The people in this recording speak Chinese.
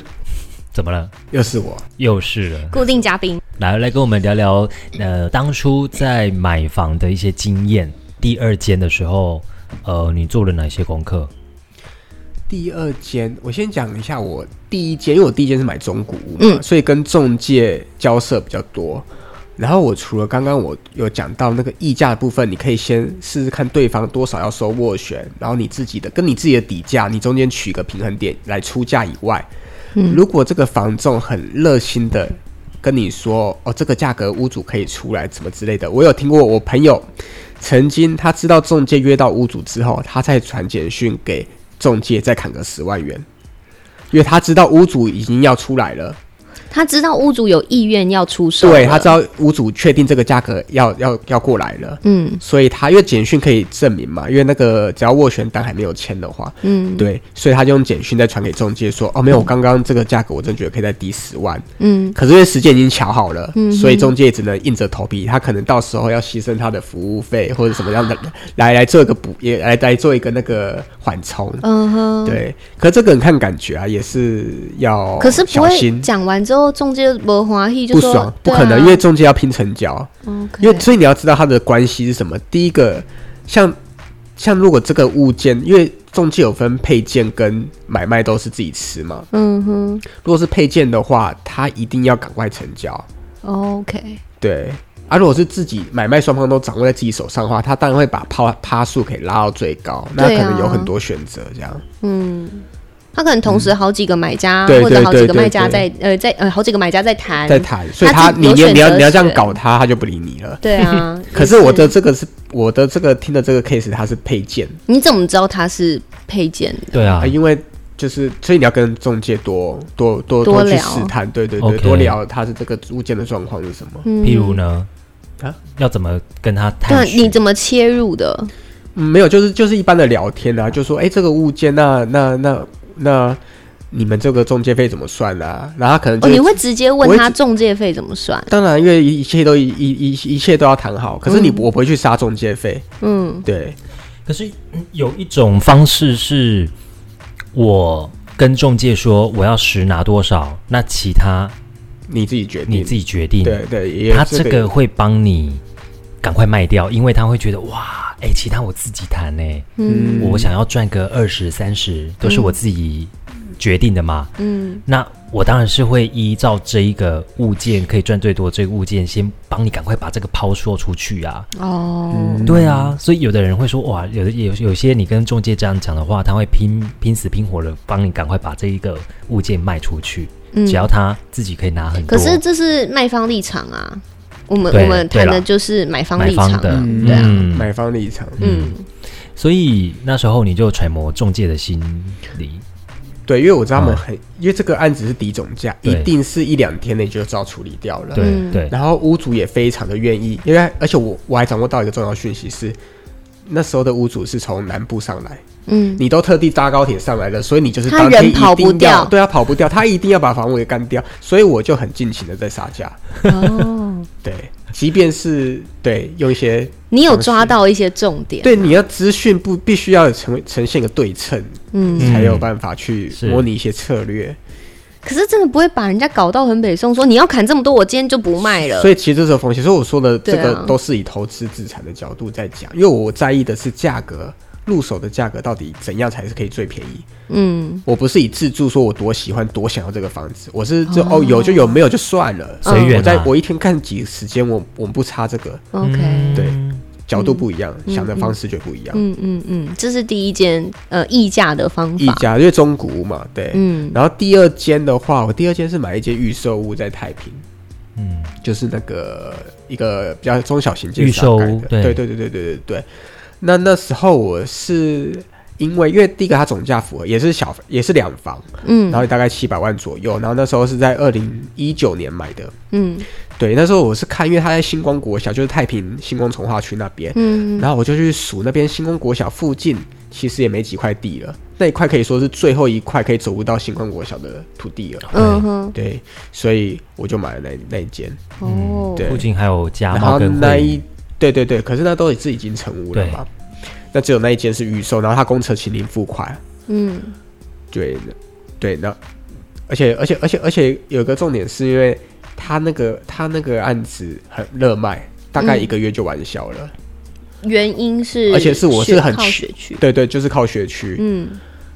怎么了？又是我，又是了，固定嘉宾，来来跟我们聊聊，呃，当初在买房的一些经验。第二间的时候，呃，你做了哪些功课？第二间，我先讲一下我第一间，因为我第一间是买中古屋嘛，嗯所以跟中介交涉比较多。然后我除了刚刚我有讲到那个议价的部分，你可以先试试看对方多少要收斡旋，然后你自己的跟你自己的底价，你中间取一个平衡点来出价以外，如果这个房仲很热心的跟你说哦，这个价格屋主可以出来，怎么之类的，我有听过我朋友曾经他知道中介约到屋主之后，他再传简讯给中介再砍个十万元，因为他知道屋主已经要出来了，他知道屋主有意愿要出售，对他知，道屋主确定这个价格要要要过来了。嗯所以他因为简讯可以证明嘛，因为那个只要斡旋单还没有签的话，嗯对，所以他就用简讯再传给中介说，哦，没有，我刚刚这个价格我真觉得可以再低十万，嗯，可是因为时间已经瞧好了，所以中介只能硬着头皮，他可能到时候要牺牲他的服务费或者什么样的来来做一个补，也来来做一个那个缓冲。嗯哼，对，可这个很看感觉啊，也是要可是不小会心讲完之后，中介没欢喜，就不说啊哦爽，不可能，因为中介要拼成交，因为所以你要知道他的关系是什么。第一个，像像如果这个物件，因为中介有分配件跟买卖都是自己吃嘛，嗯哼如果是配件的话，他一定要赶快成交。哦，OK，对，啊，如果是自己买卖双方都掌握在自己手上的话，他当然会把趴趴数可以拉到最高，那对啊可能有很多选择这样。嗯。他可能同时好几个买家、嗯对或者对好几对个对卖家对在呃在呃好几个买家在谈，在谈，所以他他自己你有你你选要择你要这样权搞他，他就不理你了。。对啊 可是我的这个是我的这个听的这个 case，它是配件也是你怎么知道他是配件的？对啊啊，，因为就是所以你要跟中介多多多多去聊试探，对对对， OK 多聊它是这个物件的状况是什么。嗯譬如呢，啊要怎么跟他对啊，探你寻？怎么切入的？哦嗯，没有，就是就是一般的聊天啊，就说哎、诶这个物件那那那那你们这个中介费怎么算啊？然后他可能就哦，会你会直接问我他会中介费怎么算？当然，因为一切都一一一一切都要谈好，可是你、我不会去杀中介费，嗯，对，可是嗯有一种方式是，我跟中介说我要实拿多少，那其他你自己决定，你自己决定。对对，也有他这这个会帮你赶快卖掉，因为他会觉得哇，哎、其他我自己谈呢、嗯，我想要赚个二十三十，都是我自己决定的嘛。嗯，那我当然是会依照这一个物件可以赚最多，这个物件先帮你赶快把这个抛售出去啊。哦，嗯对啊，所以有的人会说哇，有的有有些你跟中介这样讲的话，他会拼拼死拼活的帮你赶快把这一个物件卖出去，嗯只要他自己可以拿很多。可是这是卖方立场啊，我们对我们对谈的啦就是买方买立场方的啊，嗯对啊，嗯买方立场，嗯所以那时候你就揣摩中介的心理，对，因为我知道他们嗯哎很，因为这个案子是低总价，对一定是一两天内就知道处理掉了，对、嗯对，然后屋主也非常的愿意，因为而且我我还掌握到一个重要讯息是，那时候的屋主是从南部上来，嗯，你都特地搭高铁上来了，所以你就是他当天人一定跑不要掉对啊，跑不掉，他一定要把房屋给干掉，所以我就很尽情的在杀价，哦，对，即便是对用一些 你有抓到一些重点，对你要资讯不必须要呈呈现一个对称，嗯，才有办法去是模拟一些策略，可是真的不会把人家搞到很北宋，说你要砍这么多，我今天就不卖了所，以其实这是有风险，所以我说的这呃对个啊都是以投资资产的角度在讲，因为我在意的是价格。入手的价格到底怎样才是可以最便宜？嗯，我不是以自住说我多喜欢多想要这个房子，我是就哦有就有，没有就算了。随缘、啊。我在我一天看几个时间，我我们不差这个 OK，对角度不一样，想的方式就不一样。嗯嗯嗯，这是第一间呃议价的方一法，家因为中古屋嘛，对。嗯然后第二间的话，我第二间是买一间预售屋在太平，嗯，就是那个一个比较中小型建预售商屋盖的，对对对对对对对对。那那时候我是因为因为第一个它总价符合，也是小也是两房，然嗯后大概七百万左右，然后那时候是在二零一九年买的，嗯对，那时候我是看，因为它在星光国小，就是太平星光从化区那边，嗯，然后我就去数那边星光国小附近，其实也没几块地了，那一块可以说是最后一块可以走入到星光国小的土地了。嗯哼，对，所以我就买了那那一间，哦，对嗯附近还有家然猫后跟那会一对对对，可是那都是已经成屋了嘛，那只有那一间是预售，然后他公车请您付款。嗯，对，对，那而且而且而且而且有一个重点是因为他那个他那个案子很热卖，大概一个月就完销了。原因是，而且是我是很靠去学区，对对，就是靠学区。嗯